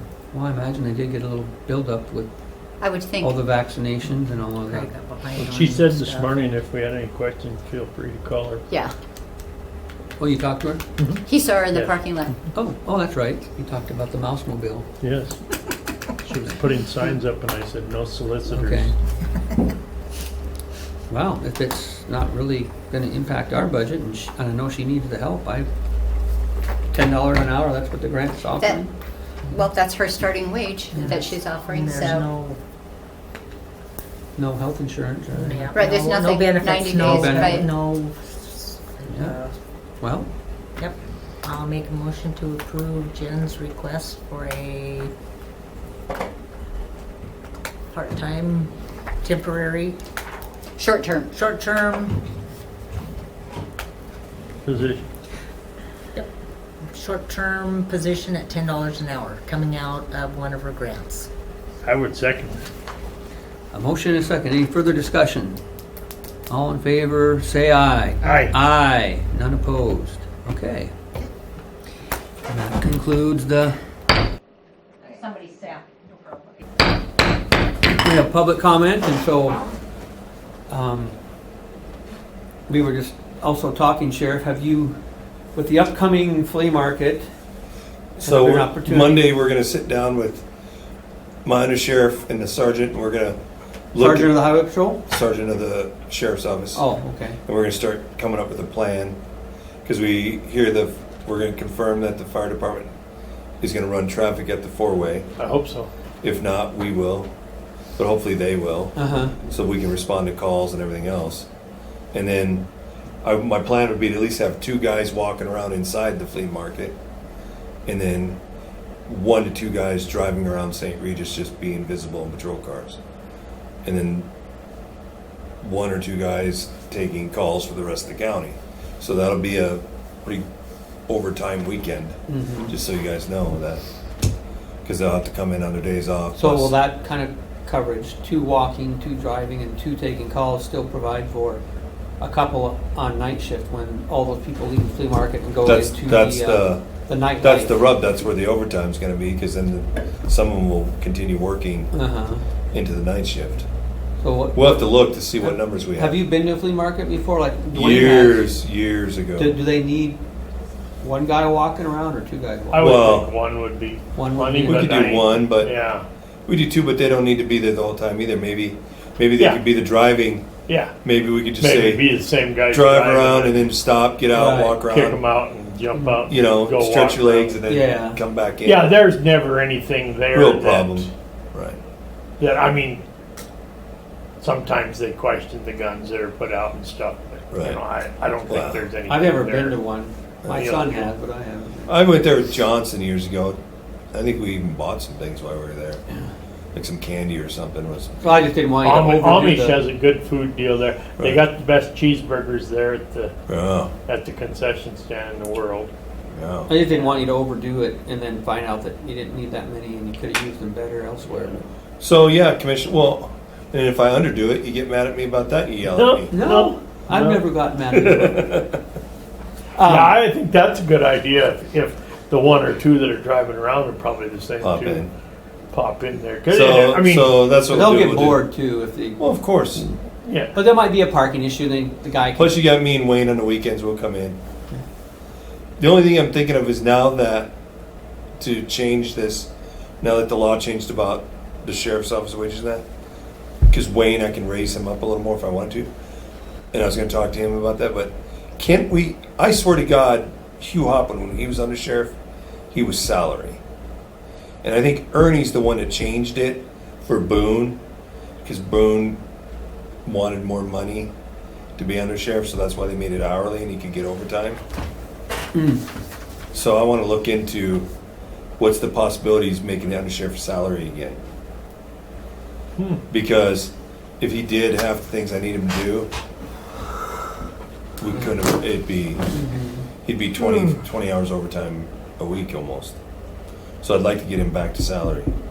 Well, I imagine they did get a little buildup with I would think. all the vaccinations and all of that. Craig got behind She on said this stuff. morning if we had any questions, feel free to call her. Yeah, Oh, you talked to her? he saw her in the Yeah. parking lot. Oh, oh, that's right. You talked about the mouse mobile. Yes. She was putting signs up and I said, no solicitors. Okay. Wow, if it's not really gonna impact our budget, and she- and I know she needed the help, I, ten dollars an hour, that's what the grant's That, offering. well, that's her starting wage that she's offering, And there's so. no- No health insurance or anything. yeah, Right, there's no- no nothing, benefits, 90 no- days, right. No, Yeah. uh, Well, yep. I'll make a motion to approve Jen's request for a part-time, temporary, Short term, short-term, Position, short-term position at ten dollars an hour, coming out of one of her grants. I would second. a motion and a second. Any further discussion? All in favor, say aye. Aye. Aye. None opposed. Okay. And that concludes the, Somebody sat. we have public comment, and so, um, we were just also talking, Sheriff, have you, with the upcoming flea market, So An we're- opportunity. Monday, we're gonna sit down with my undersheriff and the sergeant, and we're gonna look Sergeant of the at Highway Patrol? sergeant of the sheriff's office. Oh, okay. And we're gonna start coming up with a plan, because we hear the, we're gonna confirm that the fire department is gonna run traffic at the four-way. I hope so. If not, we will, but hopefully they will, Uh-huh. so we can respond to calls and everything else. And then, I, my plan would be to at least have two guys walking around inside the flea market, and then one to two guys driving around St. Regis just being visible in patrol cars. And then one or two guys taking calls for the rest of the county. So that'll be a pretty overtime weekend, Mm-hmm. just so you guys know that. Because they'll have to come in on their days off. So will plus- that kind of coverage, two walking, two driving, and two taking calls, still provide for a couple on night shift when all those people leave the flea market and go That's- into that's the, uh, the- the night That's the rub. That's where the overtime's going to be because then some of them will continue working Uh-huh. into the night shift. So what, We'll have to look to see what numbers we have. have you been to a flea market before? Like Dwayne has. years, years ago? Do, do they need one guy walking around or two guys? Walking? I would Well, think one would be One would be- plenty, we but could I. do one, but Yeah, we do two, but they don't need to be there the whole time either. Maybe, maybe they Yeah. could be the driving. yeah. Maybe we could just Maybe say be the same guy. drive around and then stop, get out, Right. walk around, Kick them out and jump Mm-hmm. out. you know, and go stretch walk your legs, around. and then Yeah. come back in. Yeah, there's never anything there. real that- problem, right? That, I mean, sometimes they question the guns that are put out and stuff, but, you Right. know, I, I don't Wow. think there's anything I've never there. been to one. My Yeah. son has, but I haven't. I went there with Johnson years ago. I think we even bought some things while we were there, like some candy or something. Was Well, I just didn't want you to Am- overdo Amish the- has a good food deal there. They Right. got the best cheeseburgers there at the oh, at the concession stand in the world. yeah. I just didn't want you to overdo it and then find out that you didn't need that many and you could have used them better elsewhere. So yeah, commission. Well, and if I underdo it, you get mad at me about that. You yell at me. No, No, I've no. never gotten mad at you. Um, yeah, I think that's a good idea. If, if the one or two that are driving around are probably the same Pop two, in. pop in there. 'Cause, So, I mean, so that's what they'll we'll do, get we'll do. bored too if they. Well, of course. yeah, But there might be a parking issue. Then the guy. Can, Plus, you got me and Wayne on the weekends. We'll come in. The only thing I'm thinking of is now that to change this, now that the law changed about the sheriff's office wages and that, because Wayne, I can raise him up a little more if I want to, and I was going to talk to him about that. But can't we? I swear to God, Hugh Hoppin, when he was under sheriff, he was salary, and I think Ernie's the one that changed it for Boone, because Boone wanted more money to be under sheriff, so that's why they made it hourly and he could get overtime. Hmm. So I want to look into what's the possibilities of making the under sheriff's salary again. Hmm. Because if he did half the things I need him to do, we couldn't, have- it'd be, he'd be 20, Hmm. 20 hours overtime a week almost. So I'd like to get him back to salary,